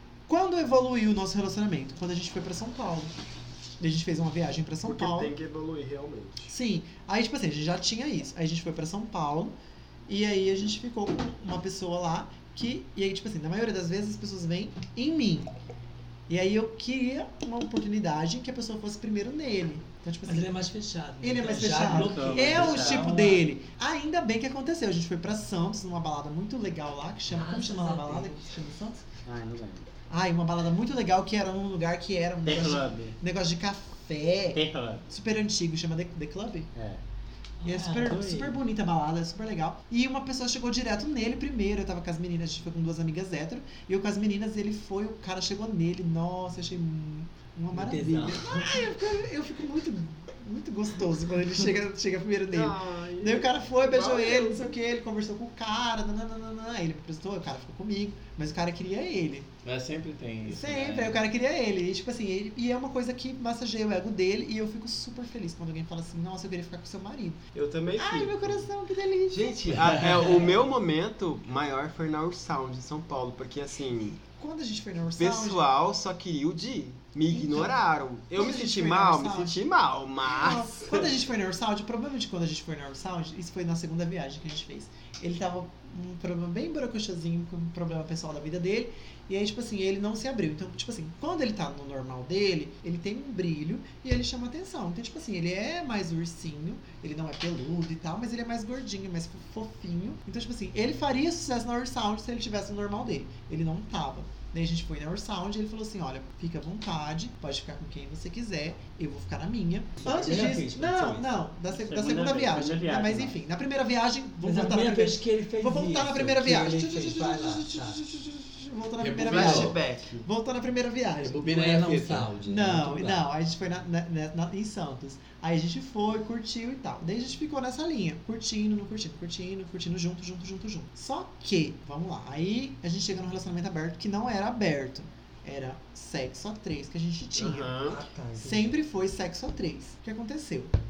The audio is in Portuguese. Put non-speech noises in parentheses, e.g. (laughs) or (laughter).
Quando evoluiu o nosso relacionamento? Quando a gente foi pra São Paulo. A gente fez uma viagem pra São Porque Paulo. tem que evoluir realmente. Sim. Aí, tipo assim, a gente já tinha isso. Aí a gente foi pra São Paulo. E aí a gente ficou com uma pessoa lá que. E aí, tipo assim, na maioria das vezes as pessoas vêm em mim. E aí eu queria uma oportunidade em que a pessoa fosse primeiro nele. Então, tipo Mas assim. ele é mais fechado. né? Ele é mais Já fechado. bloqueia, É o né? já tipo uma- dele. Ainda bem que aconteceu. A gente foi pra Santos, numa balada muito legal lá, que chama. Como Graças chama lá a a balada Deus. que chama em Santos? Ai, Ah, não lembro. Ai, uma balada muito legal que era num lugar que era um The negócio Club. de, negócio de café. The Club. Super antigo, chama The, The Club. É. E é Ah, super, doido. super bonita a balada, é super legal. E uma pessoa chegou direto nele primeiro. Eu tava com as meninas, a gente foi com duas amigas hétero. E eu com as meninas, ele foi, o cara chegou nele. Nossa, eu achei um- uma Um maravilha. tesão. Ai, eu, fico- eu fico muito, muito gostoso quando ele chega, chega primeiro nele. Ai. Daí o cara foi, beijou Valeu. ele, não sei o que, ele conversou com o cara, nananana, aí ele me apresentou, o cara ficou comigo, mas o cara queria ele. Mas sempre tem isso. Sempre, aí né? o cara queria ele. E, tipo assim, ele- e é uma coisa que massageia o ego dele e eu fico super feliz quando alguém fala assim, nossa, eu queria ficar com seu marido. Eu também Ai, fico. meu coração, que delícia. (laughs) Gente, a- é, o meu momento maior foi na Sound em São Paulo, porque assim, Quando a gente foi na o Ursound, pessoal só queria o Di. Me Então, ignoraram. Eu quando me a gente senti foi na mal, me Sound- senti mal, mas. quando a gente foi na Ursound, o problema de quando a gente foi na Ursound, isso foi na segunda viagem que a gente fez. Ele tava um problema bem brocochazinho, com um problema pessoal da vida dele. E aí, tipo assim, ele não se abriu. Então, tipo assim, quando ele tá no normal dele, ele tem um brilho e ele chama atenção. Então, tipo assim, ele é mais ursinho, ele não é peludo e tal, mas ele é mais gordinho, mais fo- fofinho. Então, tipo assim, ele faria sucesso na Ursound se ele tivesse no normal dele. Ele não tava. Daí a gente foi na Ursound e ele falou assim: olha, fica à vontade, pode ficar com quem você quiser, eu vou ficar na minha. Antes é primeira disso. vez que aconteceu não, isso. não, da, seg- da Segunda segunda vez, viagem. segunda Não, mas viagem, enfim, na primeira viagem, vou né? Mas a voltar na primeira primeira. vez que ele fez Vou voltar na isso, primeira que viagem. Ele fez, vai lá, tá. Voltar na primeira Rebobina. viagem. Flashback. Voltou na primeira viagem. Rebobina Não aí é a não fita. saúde. né? Não, Muito bem. não, a gente foi na- na- na- na- em Santos. Aí a gente foi, curtiu e tal. Daí a gente ficou nessa linha, curtindo, não curtindo, curtindo, curtindo, junto, junto, junto, junto. Só que, vamos lá, aí a gente chega num relacionamento aberto que não era aberto. Era sexo a três que a gente tinha. Aham. Ah, tá, entendi. Sempre foi sexo a três. O que aconteceu?